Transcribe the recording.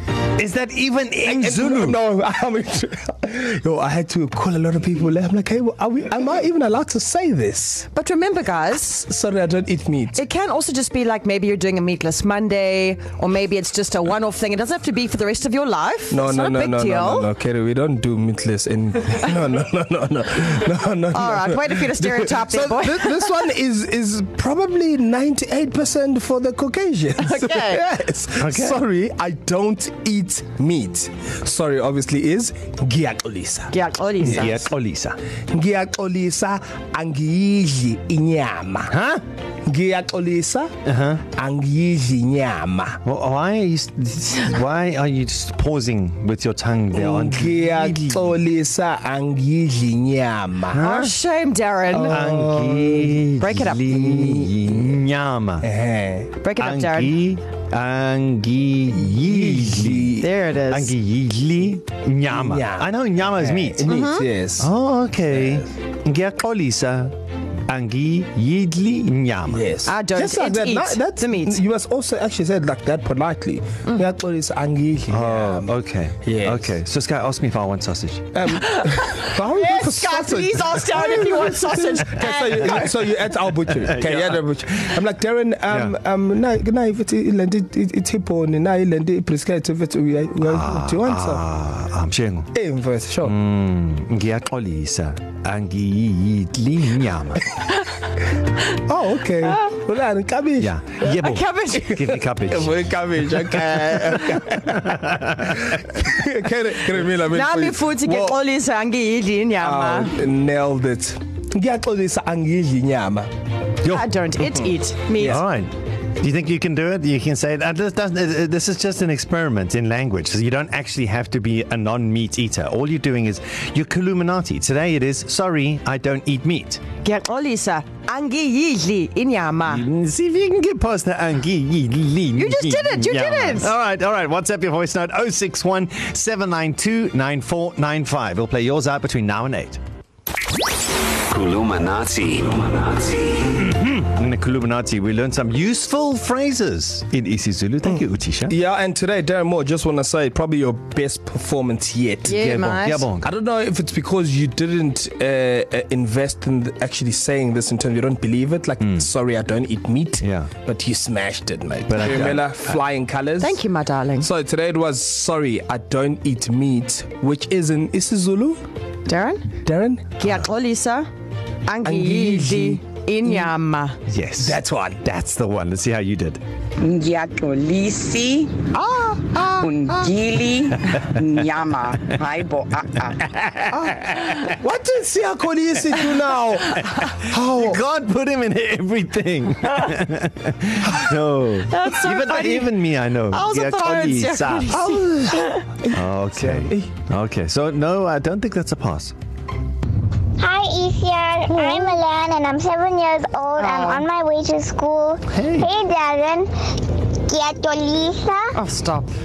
Is that even in And- No, I mean, yo, I had to call a lot of people. I'm like, hey, are we, am I even allowed to say this? But remember, guys, Sorry, I don't eat meat. it can also just be like maybe you're doing a meatless Monday, or maybe it's just a one off thing. It doesn't have to be for the rest of your life. No, it's no, not a no, big no, no, deal. no, no, Kerry, we don't do meatless. And no, no, no, no, no, no, no. All right, way to feed a stereotype there, boy. Th- this one is is probably 98% for the Caucasians. Okay. yes. Okay. Sorry, I don't eat meat. Sorry, obviously is ngiyaxolisa. Ngiyaxolisa. Yes, Olisa. Ngiyaxolisa angiyidli inyama. Huh? Ngiyaxolisa uh-huh. angiyidli inyama. Well, why are you why are you just pausing with your tongue there on Ngiyaxolisa angiyidli inyama. Huh? Oh, shame, Darren. Oh. Break it up. Nyama. Eh. Break it up, Darren. Angiyidli. There it is. Angiyidli nyama. Nyama. I know nyama is meat. Meat, mm-hmm. yes. Oh, okay. Ngiyaxolisa. Angiyidli nyama. Yes. I don't Just like eat- that. eat That, that's the meat. Mm. You must also actually say it like that politely. Ngiyaxolisa angidli. Oh, okay. Yes. Okay. So Sky asked me if I want sausage. Yes, guys, please ask Darren if you want sausage. Okay, so, you, so you at our butcher. Okay, yeah. the butcher. I'm like Darren. Um, Yeah. yeah. um, na na ifithi ilende ithipone na ilende brisket ifithi uya Um, uya- do you want some? Ah, amshengo. Inverse, sure. Mm. Ngiyaxolisa. Angiyidli nyama. Oh, okay. Ulani cabbage. Yeah. Yebo. Ah. Cabbage. Give me cabbage. Boy, cabbage. Okay. okay. Kere kere mina mina. Nami futhi ngexolisa angiyidli inyama. Oh, nailed it. Ngiyaxolisa angidli inyama. uh, Yo. I don't it eat meat. All right. Do you think you can do it? You can say it. Uh, This, doesn't- uh, uh, this is just an experiment in language. So you don't actually have to be a non meat eater. All you're doing is you're Kuluminati. Today it is, sorry, I don't eat meat. Ngexolisa angiyidli inyama. See if you can get past the angi. You just did it, you did it. All right, all right. WhatsApp your voice note 061 792 9495. We'll play yours out between now and 8. Kulumanati. Kulumanati. In the Kuluminati, we learned some useful phrases in isiZulu. Thank you, Utisha. Yeah, and today, Darren Moore, just want to say probably your best performance yet. Yeah, mate. Yabong. I don't know if it's because you didn't uh, uh, invest in th- actually saying this in terms you don't believe it. Like, mm. sorry, I don't eat meat. Hmm. Yeah. But you smashed it, mate. But I- Remember, I, flying colors. Thank you, my darling. So today it was, sorry, I don't eat meat, which is in isiZulu, Darren, Darren? ngexolisa angiyidli inyama. Yes. That's one. That's the one. Let's see how you did. ngiyaxolisi Ah, ungili nyama hayi bo ah, a-a What did Siakolisi do now? How? God put him in everything. no. That's so even, funny. even me, I know. I also thought I heard Yakolisa. Siakolisi. Okay. Okay. So, no, I don't think that's a pass. Hi, Ethan. I'm Milan and I'm seven years old. I'm on my way to school. Hey. Hey, Darren. Kiatolisa. Oh, stop.